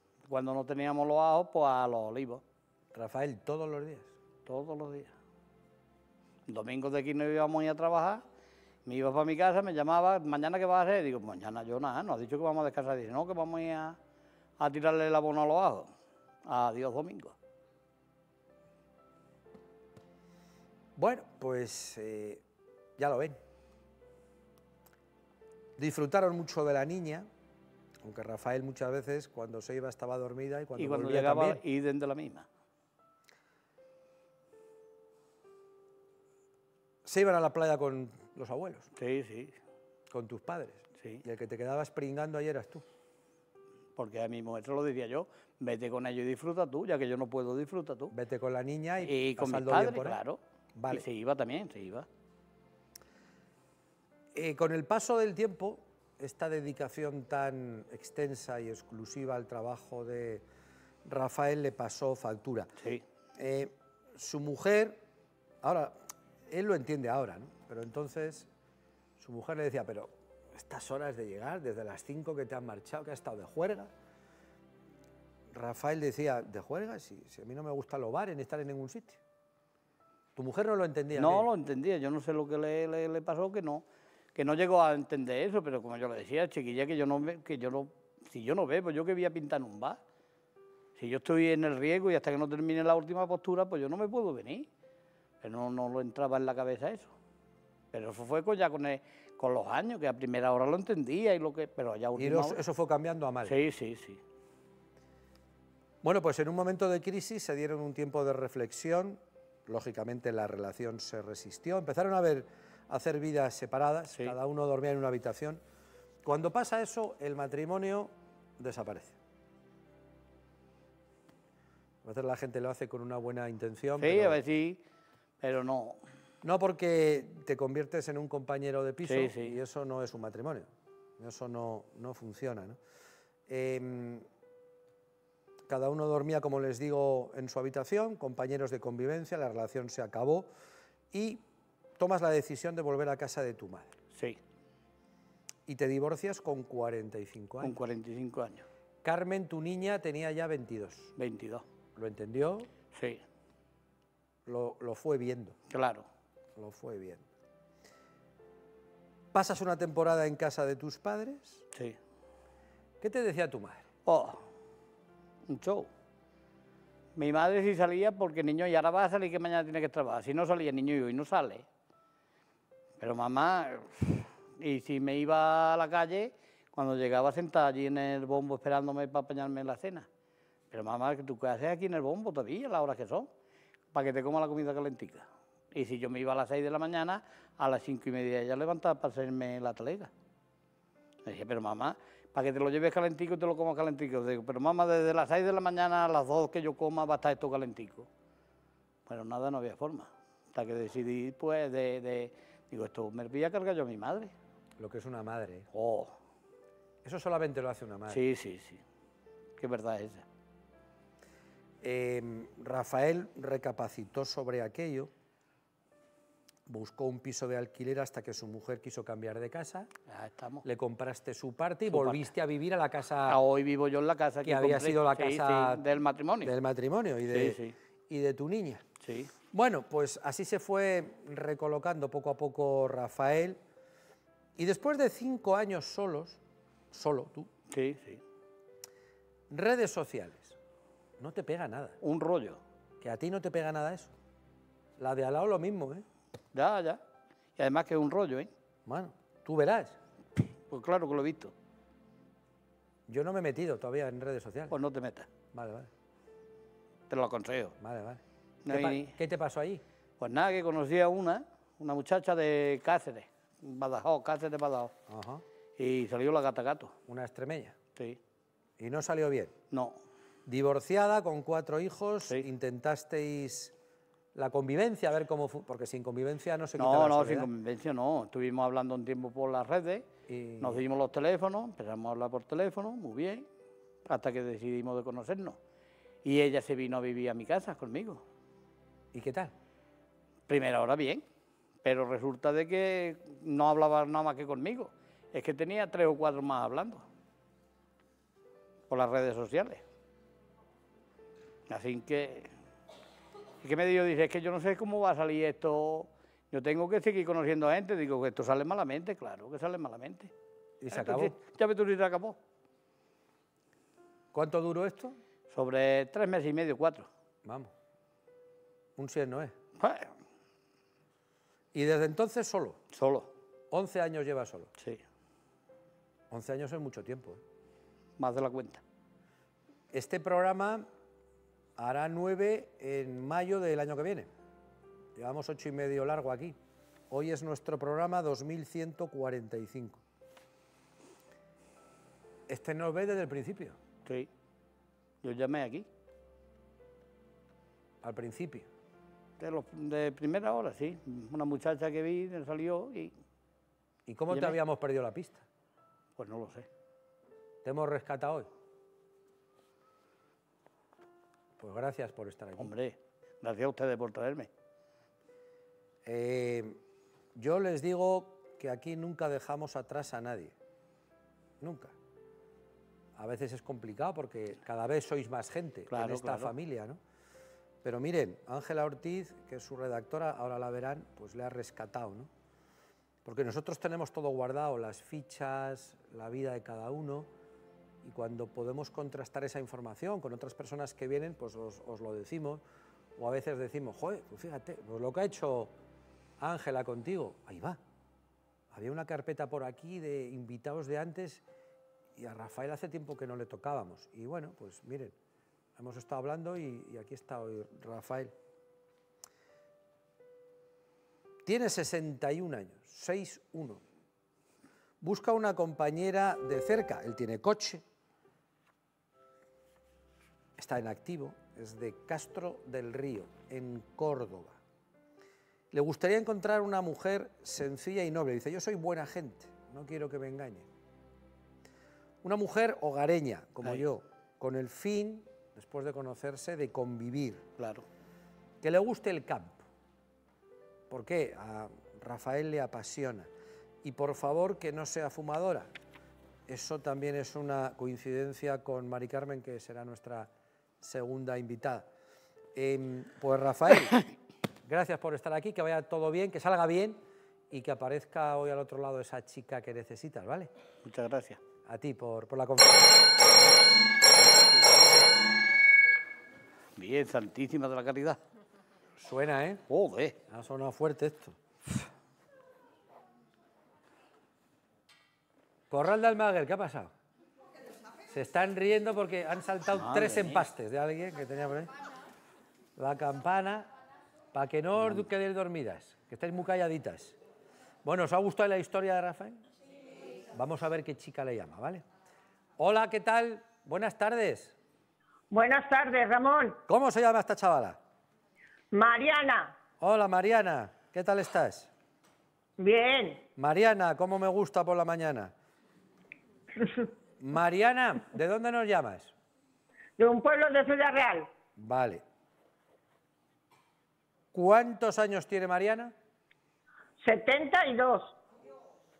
Cuando no teníamos los ajos, pues a los olivos. Rafael, todos los días. Todos los días. Domingos de aquí no íbamos a ir a trabajar. Me iba para mi casa, me llamaba, mañana qué vas a hacer. Digo, mañana yo nada, nos ha dicho que vamos a descansar. Dice, no, que vamos a ir a, a tirarle el abono a los ajos. Adiós domingo. Bueno, pues eh, ya lo ven. Disfrutaron mucho de la niña, aunque Rafael muchas veces cuando se iba estaba dormida y cuando, y cuando volvía llegaba, también. iden de la misma. Se iban a la playa con los abuelos, Sí, sí, con tus padres. sí. Y el que te quedabas pringando ayer eras tú. Porque a mi mujer lo diría yo, vete con ellos y disfruta tú, ya que yo no puedo, disfruta tú. Vete con la niña y, Y con mis bien padres, por ahí. claro. Vale. Y se iba también, se iba. Eh, con el paso del tiempo, esta dedicación tan extensa y exclusiva al trabajo de Rafael le pasó factura. Sí, Eh, su mujer, ahora, él lo entiende ahora, ¿no? Pero entonces su mujer le decía, pero estas horas de llegar, desde las 5 que te han marchado, que has estado de juerga. Rafael decía, ¿de juerga? Si, si a mí no me gusta los bares ni estar en ningún sitio. Tu mujer no lo entendía. No bien. lo entendía, yo no sé lo que le, le- le pasó, que no, que no llegó a entender eso, pero como yo le decía, chiquilla, que yo no, que yo no, si yo no bebo, yo que voy a pintar en un bar. Si yo estoy en el riego y hasta que no termine la última postura, pues yo no me puedo venir. Pero no, no lo entraba en la cabeza eso. Pero eso fue con, ya con, el- con los años, que a primera hora lo entendía y lo que, pero ya Y hora- eso fue cambiando a mal. Sí, sí, sí. Bueno, pues en un momento de crisis se dieron un tiempo de reflexión, lógicamente la relación se resistió, empezaron a, ver, hacer vidas separadas, Sí. cada uno dormía en una habitación. Cuando pasa eso, el matrimonio desaparece. A veces la gente lo hace con una buena intención, Sí, pero a ver si, pero no. no porque te conviertes en un compañero de piso Sí, sí. y eso no es un matrimonio, eso no, no funciona. ¿no? Em, cada uno dormía, como les digo, en su habitación, compañeros de convivencia, la relación se acabó y tomas la decisión de volver a casa de tu madre. Sí, Y te divorcias con 45 con años. 45 años, Carmen, tu niña, tenía ya 22. 22. Lo entendió, Sí, lo, lo fue viendo, claro. lo fue viendo. Pasas una temporada en casa de tus padres. Sí. ¿Qué te decía tu madre? Oh, un show. Mi madre sí salía porque niño y ahora va a salir que mañana tiene que trabajar. Si no salía niño y hoy no sale. Pero mamá, y si me iba a la calle, cuando llegaba sentada allí en el bombo esperándome para apañarme la cena. Pero mamá, ¿tú qué haces aquí en el bombo todavía, las horas que son? Para que te coma la comida calentica. Y si yo me iba a las 6 de la mañana, a las cinco y media ella levantaba para hacerme la talega. Le dije, pero mamá, para que te lo lleves calentico y te lo comas calentico. Digo, pero mamá, desde las 6 de la mañana a las 2 que yo coma va a estar esto calentico. Pero nada, no había forma. Hasta que decidí, pues, de- digo, esto me voy a cargar yo a mi madre. Lo que es una madre. Oh, Eso solamente lo hace una madre. sí, sí, sí. Qué verdad es esa. Eh, Rafael recapacitó sobre aquello, buscó un piso de alquiler hasta que su mujer quiso cambiar de casa, Ya estamos. le compraste su parte y Su parte. volviste a vivir a la Ah, casa hoy vivo yo en la casa que había compré. sido la Sí, sí, casa del matrimonio. del matrimonio y de, sí. y de tu niña. Sí, Bueno, pues así se fue recolocando poco a poco Rafael y después de cinco años solos, solo tú, sí, sí. redes sociales, no te pega nada, Un rollo. que a ti no te pega nada eso. La de al lado lo mismo, ¿eh? Ya, ya. Y además que es un rollo, ¿eh? Bueno, tú verás. Pues claro que lo he visto. Yo no me he metido todavía en redes sociales. Pues no te metas. Vale, vale. te lo aconsejo. Vale, vale. No ¿Qué, pa- hay- qué te pasó allí? Pues nada, que conocí a una, una muchacha de Cáceres, Badajoz, Cáceres de Badajoz, Ajá. y salió la gata gato. Una extremeña. Sí, Y no salió bien. no, Divorciada, con cuatro hijos, Sí. intentasteis la convivencia, a ver cómo... fu- Porque sin convivencia no se quita no, la no, sin convivencia no. Estuvimos hablando un tiempo por las redes, Y- nos dimos los teléfonos, empezamos a hablar por teléfono, muy bien, hasta que decidimos de conocernos. Y ella se vino a vivir a mi casa conmigo. ¿Y qué tal? Primera hora bien, pero resulta de que no hablaba nada más que conmigo. Es que tenía tres o cuatro más hablando por las redes sociales. Así que, que me dijo, dice, es que yo no sé cómo va a salir esto. Yo tengo que seguir conociendo a gente. Digo, que esto sale malamente, claro que sale malamente. Y se Entonces, acabó. Ya ves tú se acabó. ¿Cuánto duró esto? Sobre tres meses y medio, cuatro. Vamos. Un 100 no es. Y desde entonces solo. Solo, 11 años lleva solo. sí, 11 años es mucho tiempo. ¿eh? más de la cuenta. Este programa hará 9 en mayo del año que viene. Llevamos ocho y medio largo aquí. Hoy es nuestro programa 2145. Este nos ve desde el principio, Sí. Yo llamé aquí. al principio. De, los- de primera hora, sí. Una muchacha que vi salió y ¿Y cómo te Llamé. habíamos perdido la pista? pues no lo sé. ¿Te hemos rescatado hoy? Pues gracias por estar aquí. Hombre, gracias a ustedes por traerme. Eh, yo les digo que aquí nunca dejamos atrás a nadie. Nunca. A veces es complicado porque cada vez sois más gente Claro, en esta claro. familia, ¿no? Pero miren, Ángela Ortiz, que es su redactora, ahora la verán, pues le ha rescatado, ¿no? Porque nosotros tenemos todo guardado, las fichas, la vida de cada uno, y cuando podemos contrastar esa información con otras personas que vienen, pues os, lo decimos, o a veces decimos, joder, pues fíjate, pues lo que ha hecho Ángela contigo, ahí va. Había una carpeta por aquí de invitados de antes y a Rafael hace tiempo que no le tocábamos. Y bueno, pues miren, hemos estado hablando y, y aquí está hoy Rafael. Tiene 61 años, 6'1". Busca una compañera de cerca, él tiene coche, está en activo, es de Castro del Río, en Córdoba. Le gustaría encontrar una mujer sencilla y noble. Dice, yo soy buena gente, no quiero que me engañen. Una mujer hogareña, como yo, con el fin, después de conocerse, de convivir. Claro. Que le guste el campo. ¿Por qué? A Rafael le apasiona. Y por favor que no sea fumadora. Eso también es una coincidencia con Mari Carmen, que será nuestra segunda invitada. Em, pues Rafael, gracias por estar aquí, que vaya todo bien, que salga bien y que aparezca hoy al otro lado esa chica que necesitas, ¿vale? Muchas gracias. A ti por, por la confianza. Bien, Santísima de la Caridad. Suena, ¿eh? Joder. Ha sonado fuerte esto. Corral de Almaguer, ¿qué ha pasado? Se están riendo porque han saltado Madre tres mía. empastes de alguien que tenía por ahí. La campana, para que no os quedéis dormidas, que estáis muy calladitas. Bueno, ¿os ha gustado la historia de Rafael? Vamos a ver qué chica le llama, ¿vale? Hola, ¿qué tal? Buenas tardes. Buenas tardes, Ramón. ¿Cómo se llama esta chavala? Mariana. Hola, Mariana. ¿Qué tal estás? Bien. Mariana, ¿cómo me gusta por la mañana? Mariana, ¿de dónde nos llamas? De un pueblo de Ciudad Real. Vale. ¿Cuántos años tiene Mariana? 72.